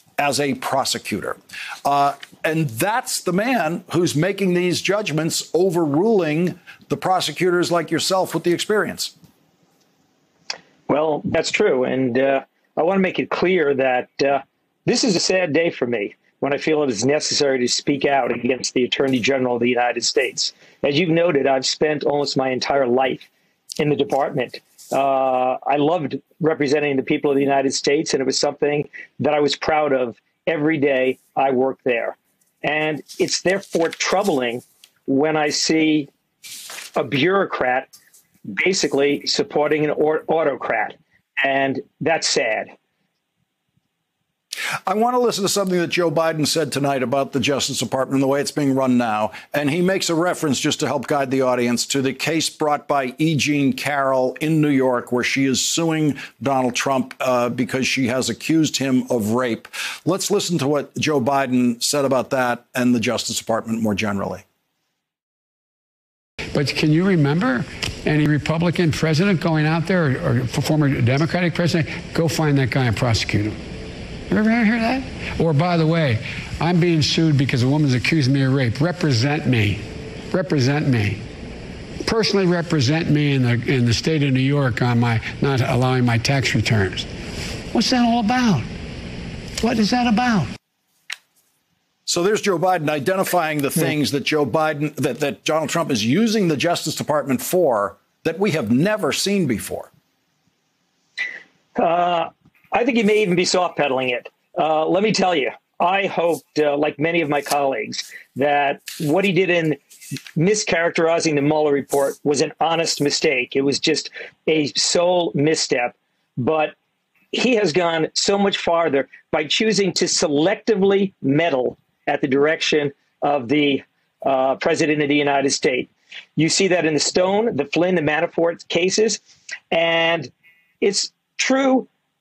as a prosecutor. Uh, and that's the man who's making these judgments, overruling the prosecutors like yourself with the experience. Well, that's true. And uh, I want to make it clear that uh, this is a sad day for me when I feel it is necessary to speak out against the Attorney General of the United States. As you've noted, I've spent almost my entire life in the department. Uh, I loved representing the people of the United States, and it was something that I was proud of every day I worked there. And it's therefore troubling when I see a bureaucrat basically supporting an autocrat. And that's sad. I want to listen to something that Joe Biden said tonight about the Justice Department and the way it's being run now. And he makes a reference, just to help guide the audience, to the case brought by E. Jean Carroll in New York, where she is suing Donald Trump uh, because she has accused him of rape. Let's listen to what Joe Biden said about that and the Justice Department more generally. But can you remember any Republican president going out there or, or former Democratic president? Go find that guy and prosecute him. You ever hear that? Or, by the way, I'm being sued because a woman's accused me of rape. Represent me. Represent me. Personally represent me in the, in the state of New York on my not allowing my tax returns. What's that all about? What is that about? So there's Joe Biden identifying the things that Joe Biden, that, that Donald Trump is using the Justice Department for that we have never seen before. Uh, I think he may even be soft pedaling it. Uh, let me tell you, I hoped, uh, like many of my colleagues, that what he did in mischaracterizing the Mueller report was an honest mistake. It was just a sole misstep. But he has gone so much farther by choosing to selectively meddle at the direction of the uh, president of the United States. You see that in the Stone, the Flynn, the Manafort cases. And it's true